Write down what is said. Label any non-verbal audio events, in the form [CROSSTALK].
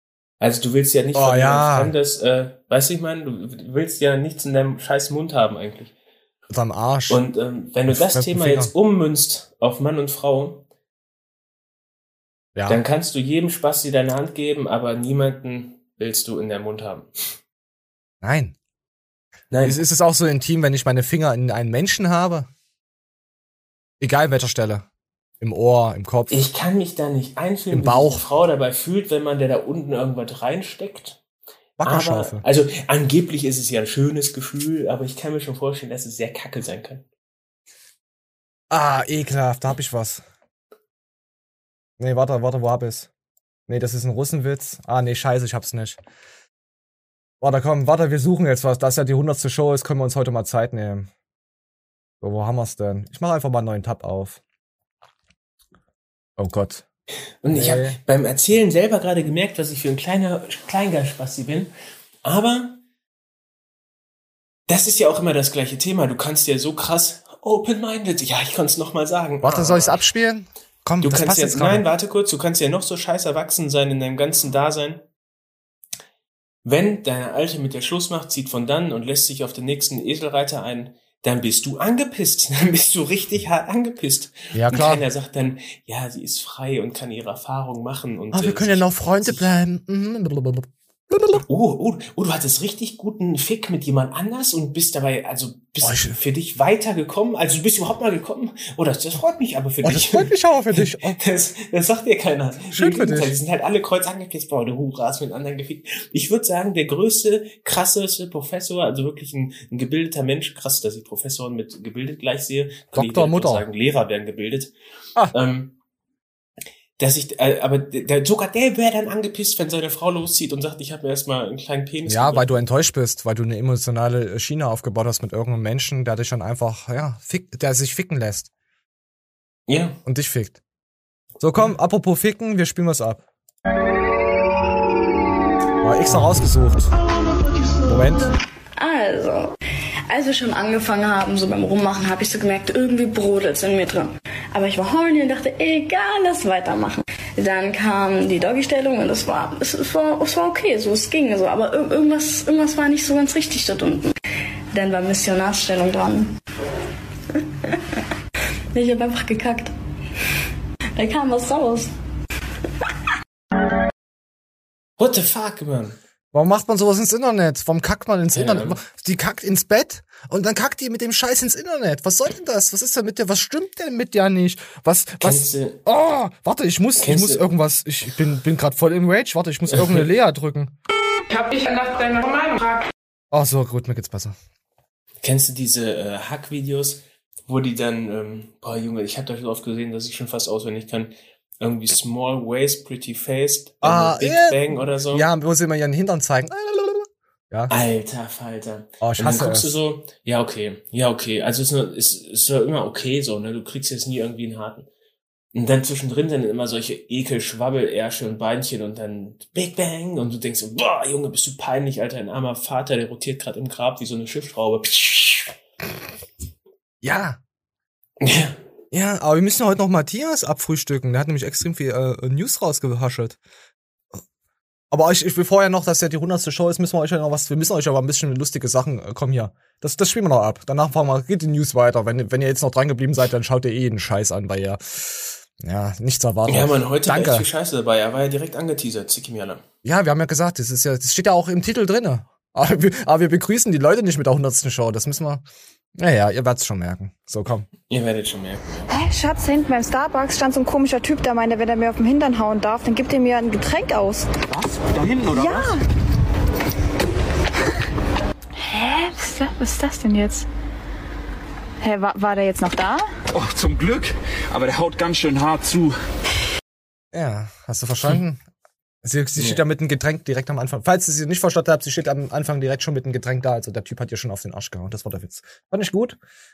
Also du willst ja nicht oh, von ja. Fremdes, äh, weißt du, ich meine, du willst ja nichts in deinem scheiß Mund haben eigentlich. Am Arsch. Und ähm, wenn du das Thema Finger. jetzt ummünzt auf Mann und Frau, ja. dann kannst du jedem Spaß dir deine Hand geben, aber niemanden willst du in der Mund haben. Nein. Nein. Ist, ist es auch so intim, wenn ich meine Finger in einen Menschen habe? Egal welcher Stelle. Im Ohr, im Kopf. Ich kann mich da nicht einfühlen, Im Bauch. wie sich Frau dabei fühlt, wenn man der da unten irgendwas reinsteckt. Wackerschaufel. Aber, also angeblich ist es ja ein schönes Gefühl, aber ich kann mir schon vorstellen, dass es sehr kacke sein kann. Ah, ekelhaft, da hab ich was. Nee, warte, warte, wo hab ich's? Nee, das ist ein Russenwitz. Ah, nee, scheiße, ich hab's nicht. Warte, komm, warte, wir suchen jetzt was. Das ja die hundertste Show ist, können wir uns heute mal Zeit nehmen. So, wo haben wir's denn? Ich mache einfach mal einen neuen Tab auf. Oh Gott. Und ich habe beim Erzählen selber gerade gemerkt, was ich für ein kleiner Kleingeistspasti bin. Aber das ist ja auch immer das gleiche Thema. Du kannst ja so krass open-minded. Ja, ich kann es nochmal sagen. Warte, soll ich es abspielen? Komm, du das kannst jetzt, nein, warte kurz. Du kannst ja noch so scheiß erwachsen sein in deinem ganzen Dasein. Wenn deine Alte mit der Schluss macht, zieht von dann und lässt sich auf den nächsten Eselreiter ein, dann bist du angepisst. [LAUGHS] Dann bist du richtig hart angepisst. Ja, klar. Und keiner sagt dann, ja, sie ist frei und kann ihre Erfahrung machen. Und, Aber wir äh, können ja noch Freunde bleiben. Oh, oh, oh, du hattest richtig guten Fick mit jemand anders und bist dabei, also bist oh, für dich weitergekommen. Also du bist überhaupt mal gekommen. Oh, das, das freut mich aber für oh, dich. Das freut mich auch für dich. Oh. [LAUGHS] Das, das sagt dir keiner. Schön für dich. Die sind halt alle kreuz angepisst, boah, du hast mit anderen gefickt. Ich würde sagen, der größte, krasseste Professor, also wirklich ein, ein gebildeter Mensch, krass, dass ich Professoren mit gebildet gleich sehe. Doktor Mutter. sagen, Lehrer werden gebildet. Ah. Ähm, dass ich, äh, aber der, sogar der wäre dann angepisst, wenn seine Frau loszieht und sagt, ich habe mir erstmal einen kleinen Penis. Ja, weil du enttäuscht bist, weil du eine emotionale Schiene aufgebaut hast mit irgendeinem Menschen, der dich dann einfach, ja, fick, der sich ficken lässt. Ja. Und dich fickt. So, komm, apropos ficken, wir spielen was ab. War extra rausgesucht. Moment. Also, als wir schon angefangen haben, so beim Rummachen, habe ich so gemerkt, irgendwie brodelt es in mir drin. Aber ich war horny und dachte, egal, lass weitermachen. Dann kam die Doggy-Stellung und es war, es, es, war, es war okay, so es ging so, aber ir- irgendwas, irgendwas war nicht so ganz richtig dort unten. Dann war Missionarsstellung dran. [LAUGHS] ich habe einfach gekackt. Da kam was raus. What the fuck, man? Warum macht man sowas ins Internet? Warum kackt man ins Ja. Internet? Die kackt ins Bett und dann kackt die mit dem Scheiß ins Internet. Was soll denn das? Was ist denn mit dir? Was stimmt denn mit dir nicht? Was, was? Du- Oh, warte, ich muss, ich muss irgendwas. Ich bin, bin gerade voll im Rage. Warte, ich muss irgendeine [LAUGHS] Lea drücken. Ich hab dich nach deiner Meinung gefragt. Ach so, gut, mir geht's besser. Kennst du diese äh, Hack-Videos, wo die dann, ähm, boah Junge, ich hab da so oft gesehen, dass ich schon fast auswendig kann, irgendwie Small Waist, Pretty Faced, Ah, äh, Big ja. Bang oder so. Ja, wo sie immer ihren Hintern zeigen. Ja. Alter Falter. Oh, ich und dann hasse guckst du es. so, ja, okay, ja, okay. Also ist nur, ist, ist ja immer okay so, ne? Du kriegst jetzt nie irgendwie einen harten. Und dann zwischendrin dann immer solche ekel Schwabbelärsche und Beinchen und dann Big Bang und du denkst so, boah, Junge, bist du peinlich, Alter, ein armer Vater, der rotiert gerade im Grab wie so eine Schiffsschraube. Ja. [LAUGHS] Ja, aber wir müssen heute noch Matthias abfrühstücken. Der hat nämlich extrem viel äh, News rausgehaschelt. Aber ich, ich will vorher noch, dass ja die 100. Show ist, müssen wir euch ja noch was, wir müssen euch aber ein bisschen lustige Sachen, äh, komm hier. Das, das spielen wir noch ab. Danach fahren wir, geht die News weiter. Wenn, wenn ihr jetzt noch dran geblieben seid, dann schaut ihr eh den Scheiß an, weil ihr, ja, nichts erwartet. Ja, man, heute war Danke. echt viel Scheiße dabei. Er war ja direkt angeteasert, Ziki Miala. Ja, wir haben ja gesagt, das ist ja, das steht ja auch im Titel drinne. Aber wir, aber wir begrüßen die Leute nicht mit der 100. Show. Das müssen wir, naja, ihr werdet's schon merken. So, komm. Ihr werdet schon merken. Hä, Schatz, hinten beim Starbucks stand so ein komischer Typ, der meinte, wenn er mir auf den Hintern hauen darf, dann gibt er mir ein Getränk aus. Was? Da hinten oder ja. was? Hä? Was ist, das, was ist das denn jetzt? Hä, war, war der jetzt noch da? Oh, zum Glück. Aber der haut ganz schön hart zu. Ja, hast du verstanden? Sie, sie steht ja mit einem Getränk direkt am Anfang. Falls ihr sie nicht verstanden habt, sie steht am Anfang direkt schon mit einem Getränk da. Also der Typ hat ihr schon auf den Arsch gehauen. Das war der Witz. Fand ich gut.